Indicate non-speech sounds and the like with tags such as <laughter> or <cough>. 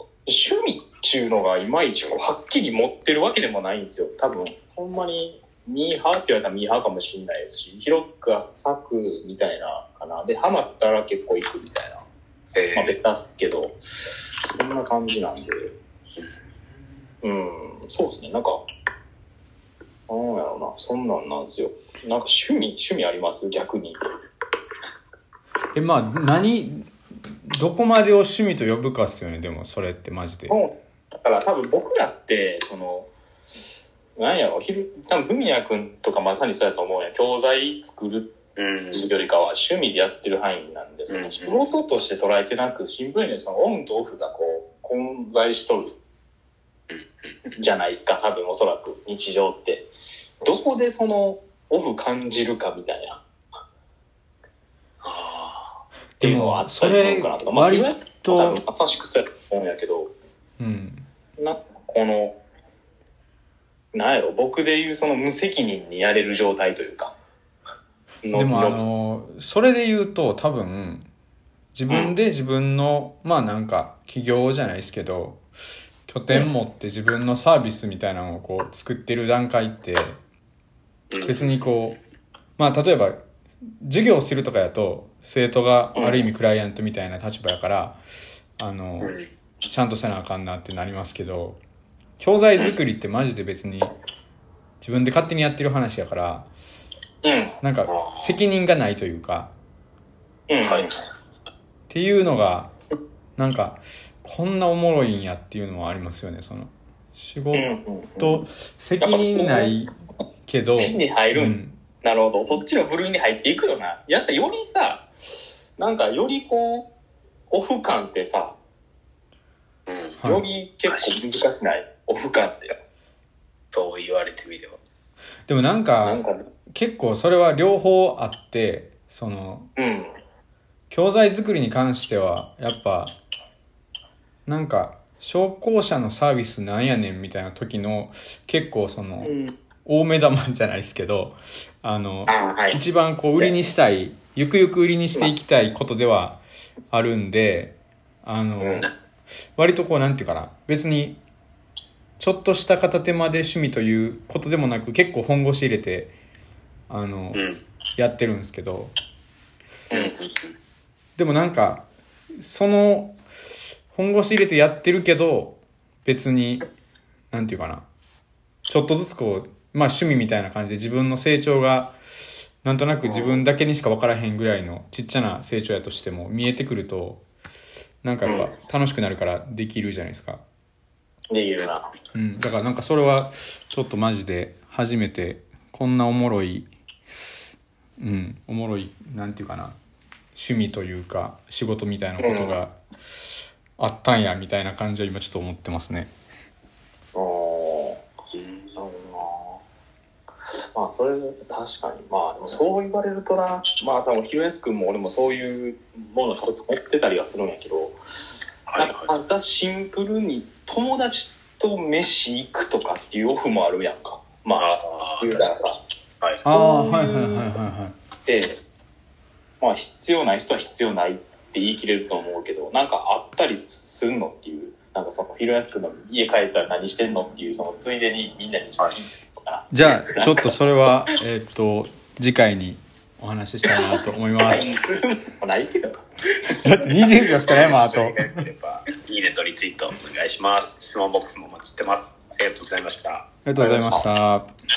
趣味っていうのがいまいちこうはっきり持ってるわけでもないんですよ。多分、ほんまにミーハーって言われたらミーハーかもしれないですし、広く浅くみたいなかな。で、ハマったら結構行くみたいな。えまあ、ベタっすけど、そんな感じなんで。うん、そうですね。なんか、なんやろうな、そんなんなんですよ。なんか趣味、趣味あります？逆に。え、まあ、何、どこまでを趣味と呼ぶかっすよね、でも、それってマジで。だから多分僕らって、その、なんやろ、多分、ふみやくんとかまさにそうやと思うやん。教材作るうん。よりかは趣味でやってる範囲なんで、そうんの仕事として捉えてなく、シンプルにそのオンとオフがこう、混在しとるじゃないですか、多分おそらく日常って。どこでそのオフ感じるかみたいな。あっていうのはあったりするのかなとか。まあ、割と多分まさしくそうやと思うんやけど、うん。な、この、なんやろ、僕で言うその無責任にやれる状態というか。のでもあののそれで言うと多分自分で自分の、まあなんか起業じゃないですけど拠点持って自分のサービスみたいなのをこう作ってる段階ってうん別にこうまあ例えば授業するとかやと生徒がある意味クライアントみたいな立場やからあのうんちゃんとせなあかんなってなりますけど教材作りってマジで別に自分で勝手にやってる話やからうん。なんか責任がないというか。っていうのがなんかこんなおもろいんやっていうのはありますよねその仕事責任ないけど、地に入るんうんなるほど。そっちの部類に入っていくよな。やったらよりさ、なんかよりこう、オフ感ってさ、うん。はいより結構難しない？オフ感って。そう言われてみれば。でもなんかなんか、結構それは両方あってそのうん。教材作りに関してはやっぱなんか商工者のサービスなんやねんみたいな時の結構そのうん。大目玉じゃないですけどあの。一番こう売りにしたいゆくゆく売りにしていきたいことではあるんであの、うん割とこうなんていうかな別にちょっとした片手間で趣味ということでもなく結構本腰入れてあの、うん。やってるんですけどうん。でもなんかその本腰入れてやってるけど別になんていうかなちょっとずつこうまあ趣味みたいな感じで自分の成長がなんとなく自分だけにしか分からへんぐらいのちっちゃな成長やとしても見えてくるとなんかやっぱ楽しくなるからできるじゃないですか。できるな。うん、だからなんかそれはちょっとマジで初めてこんなおもろいうんおもろいなんていうかな趣味というか仕事みたいなことがあったんやみたいな感じは今ちょっと思ってますねおー。なるほどな。まあ、それ、確かに。まあ、でもそう言われるとな、まあ、多分、ヒロエス君も俺もそういうものを持ってたりはするんやけど、はいなんか、シンプルに友達と飯行くとかっていうオフもあるやんか。まあ、あ言うたらさ。はい。ああそういうはいはいはいはいはで、まあ、必要ない人は必要ないって言い切れると思うけど、なんかあったりするのっていう、なんかその、ヒロヤス君の家帰ったら何してんのっていう、その、ついでにみんなにちょっと聞いてとかな。い <laughs> じゃあちょっとそれはえーっと次回にお話ししたいなと思いますないけど。だって20秒しかないもんあといいねとリツイートお願いします。質問ボックスもお待ちしてます。ありがとうございました。ありがとうございました